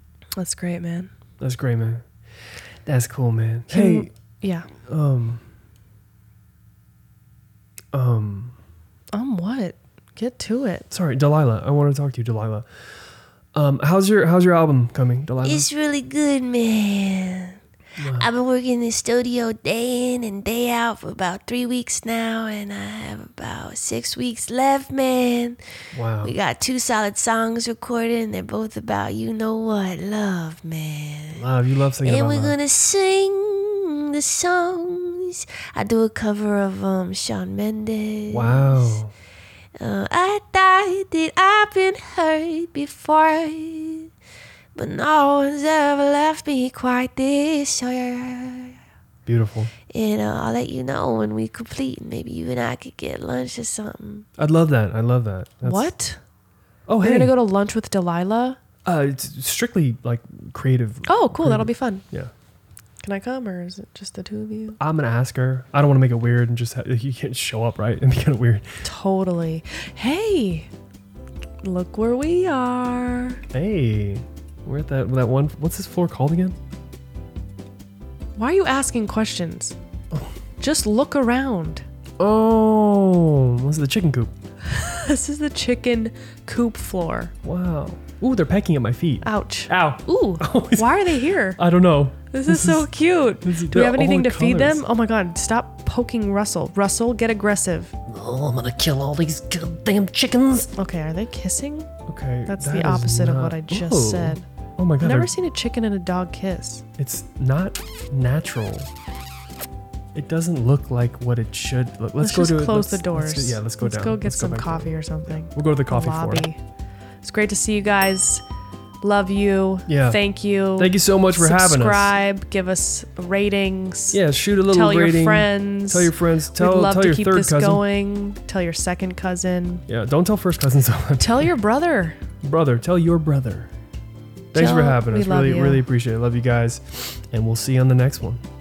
That's great, man. that's great, man. That's cool, man. Can you- Hey, Yeah. um, um, Um, what? Get to it. sorry, Delilah. I want to talk to you, Delilah. Um, how's your how's your album coming, Delilah? It's really good, man. I've been working in the studio day in and day out for about three weeks now, and I have about six weeks left, man. wow, We got two solid songs recorded, and they're both about you know what love, man. love you love singing And about we're love. gonna sing the songs. I do a cover of um Sean Mendes. Wow, Uh, I thought that I've been hurt before, but no one's ever left me quite this sure. beautiful. And uh, I'll let you know when we complete. and Maybe you and I could get lunch or something. I'd love that. I love that. That's- what? Oh, We're hey, gonna go to lunch with Delilah. uh, it's strictly like creative. Oh, cool. That'll be fun. Yeah. Can I come, or is it just the two of you? I'm gonna ask her. I don't want to make it weird and just ha- you can't show up, right? It'd be kind of weird. Totally. Hey, look where we are. Hey, we're at that that one. What's this floor called again? Why are you asking questions? Just look around. Oh, was it the chicken coop? This is the chicken coop floor. Wow. Ooh, they're pecking at my feet. Ouch. Ow. Uh, Ooh, is- why are they here? I don't know. This is so cute. this is- Do we they're have anything to all feed colours. them? Oh my god, stop poking Russell. Russell, get aggressive. Oh, I'm gonna kill all these goddamn chickens. Okay, are they kissing? Okay. That's that the is opposite of not- what I just Ooh. said. Oh my god. I've never they're- seen a chicken and a dog kiss. It's not natural. It doesn't look like what it should look. Let's, Let's, go just to close let's- the doors. Let's, yeah, let's go Let's down. go get Let's some back to- coffee or something. We'll go to the coffee floor. Lobby. It's great to see you guys. Love you. Yeah. Thank you. Thank you so much for having us. Subscribe. Give us ratings. Yeah, shoot a little Tell rating. your friends. Tell your friends. Tell We'd love tell to your keep third this cousin. going. Tell your second cousin. Yeah, don't tell first cousin so much. Tell your brother. brother. Tell your brother. Thanks for Tell- having we us. love Really, you. really appreciate it. Love you guys, and we'll see you on the next one.